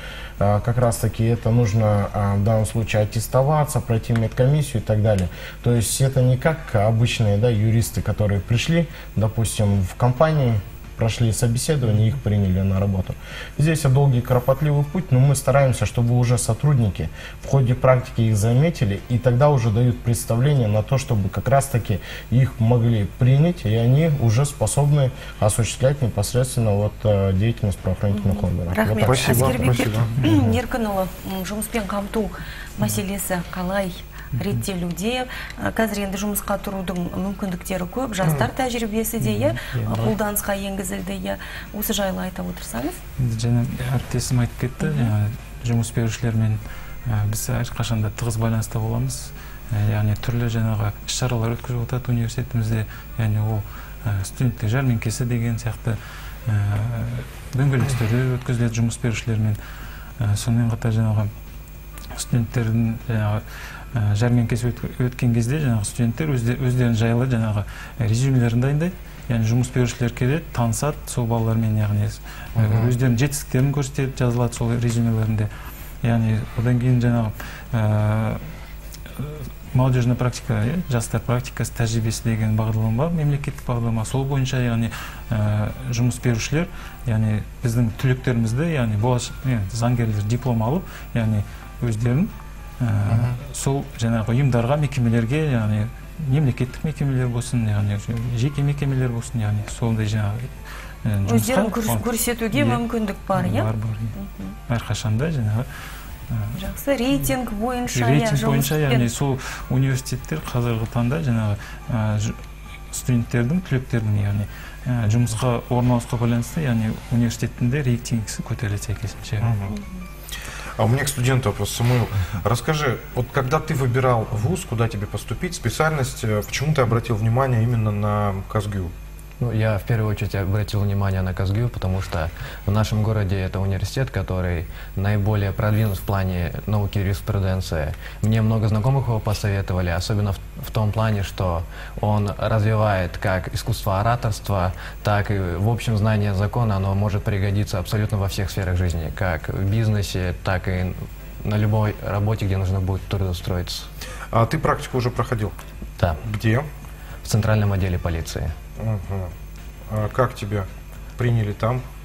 а, как раз таки это нужно в данном случае аттестоваться, пройти медкомиссию и так далее. То есть это не как обычные да, юристы, которые пришли, допустим, в компании, прошли собеседование, их приняли на работу. Здесь долгий кропотливый путь, но мы стараемся, чтобы уже сотрудники в ходе практики их заметили, и тогда уже дают представление на то, чтобы как раз-таки их могли принять, и они уже способны осуществлять непосредственно вот э, деятельность правоохранительных органов. Рахмет. Вот так. спасибо. Спасибо. Еркінұлы жұмыспен қамту мәселесі қалай реттелуде қазір э, енді жұмысқа тұрудың мүмкіндіктері көп жастар тәжірибесі де иә қолданысқа енгіз енгізілді иә осы жайлы айта отырсаңыз. Енді жаңа әріптесім айтып кетті жаңағы жұмыс берушілермен біз әрқашанда тығыз байланыста боламыз. Яғни түрлі жаңағы іс шаралар өткізіп жатады университетімізде. Яғни ол студенттер жәрмеңкесі деген сияқты дөңгелек үстелдер өткізіледі жұмыс берушілермен. Сонымен қатар жаңағы студенттердің жаңағы жәрмеңкесі өт- өткен кезде жаңағы студенттер өзде- өздерін жайлы жаңағы резюмелерін дайындайды. Яғни жұмыс берушілер келеді танысады сол балалармен яғни өздерінің жетістіктерін көрсетеді жазылады сол резюмелерінде. Яғни одан кейін жаңағы молодежная практика иә жастар практикасы тәжірибесі деген бағдарлама бар мемлекеттік бағдарлама. Сол бойынша яғни ә, жұмыс берушілер яғни біздің түлектерімізді яғни болашақ заңгерлер диплом алып яғни өздерін ә, сол жаңағы ұйымдарға мекемелерге яғни мемлекеттік мекемелер болсын яғни жеке мекемелер болсын яғни сондай жаңағы өздерін көрс- көрсетуге Иә. мүмкіндік бар иә бар бар иә. әрқашанда жаңағы жақсы рейтинг бойынша иә рейтинг бойынша жұмыспен- яғни сол университеттер қазіргі таңда жаңағы студенттердің түлектердің яғни жұмысқа орналасуға байланысты яғни университеттің де рейтингісі көтеріледі сәйкесінше А у меня к студенту вопрос, Самуил. Расскажи, вот когда ты выбирал вуз, куда тебе поступить, специальность, э, почему ты обратил внимание именно на Казгю? Ну, я в первую очередь обратил внимание на Казгю, потому что в нашем городе это университет, который наиболее продвинут в плане науки юриспруденции. Мне много знакомых его посоветовали, особенно в, в том плане, что он развивает как искусство ораторства, так и в общем знание закона, оно может пригодиться абсолютно во всех сферах жизни, как в бизнесе, так и на любой работе, где нужно будет трудоустроиться. А ты практику уже проходил? Да. Где? В центральном отделе полиции. Угу. А как тебя приняли там?